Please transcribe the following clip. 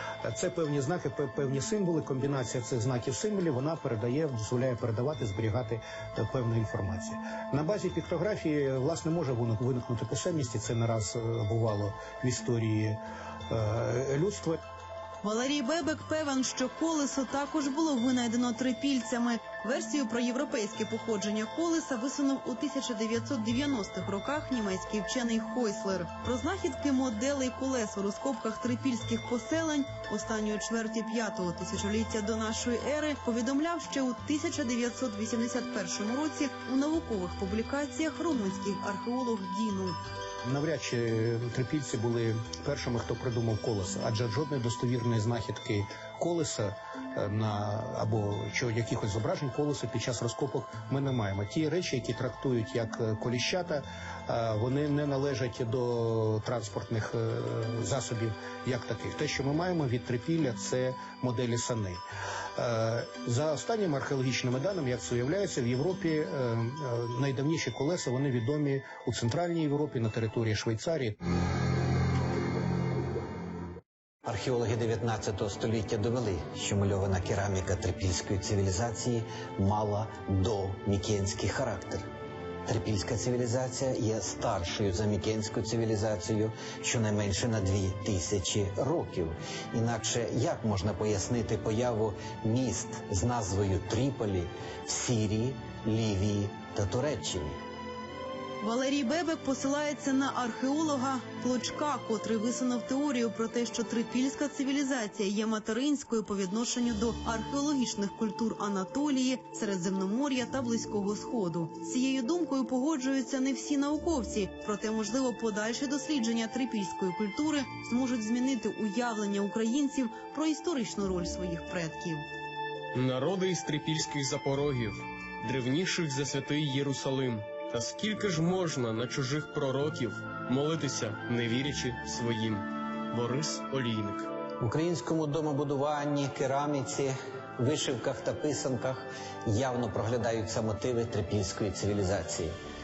Це певні знаки, пе- певні символи. Комбінація цих знаків символів вона передає, дозволяє передавати, зберігати е, певну інформацію. На базі піктографії власне може виник- виникнути писемність, і це не раз е, бувало в історії е, людства. Валерій Бебек певен, що колесо також було винайдено трипільцями. Версію про європейське походження колеса висунув у 1990-х роках німецький вчений Хойслер. Про знахідки моделей колес у розкопках трипільських поселень останньої чверті п'ятого тисячоліття до нашої ери повідомляв ще у 1981 році у наукових публікаціях румунський археолог Діну. Навряд чи трипільці були першими, хто придумав колесо, адже жодної достовірної знахідки колеса е, на або якихось зображень колеса під час розкопок ми не маємо. Ті речі, які трактують як е, коліщата, е, вони не належать до транспортних засобів як таких. Те, що ми маємо від трипілля, це моделі саней. Е, За останніми археологічними даними, як це виявляється, в Європі найдавніші колеса вони відомі у центральній Європі на території Швейцарії. Археологи 19 століття довели, що мальована кераміка трипільської цивілізації мала домікенський характер. Трипільська цивілізація є старшою за мікенську цивілізацію щонайменше на дві тисячі років. Інакше як можна пояснити появу міст з назвою Тріполі в Сірії, Лівії та Туреччині? Валерій Бебек посилається на археолога Клочка, котрий висунув теорію про те, що трипільська цивілізація є материнською по відношенню до археологічних культур Анатолії, Середземномор'я та Близького Сходу. Цією думкою погоджуються не всі науковці, проте можливо подальші дослідження трипільської культури зможуть змінити уявлення українців про історичну роль своїх предків. Народи із трипільських запорогів, древніших за святий Єрусалим. Та скільки ж можна на чужих пророків молитися, не вірячи своїм? Борис Олійник. В українському домобудуванні, кераміці, вишивках та писанках явно проглядаються мотиви трипільської цивілізації.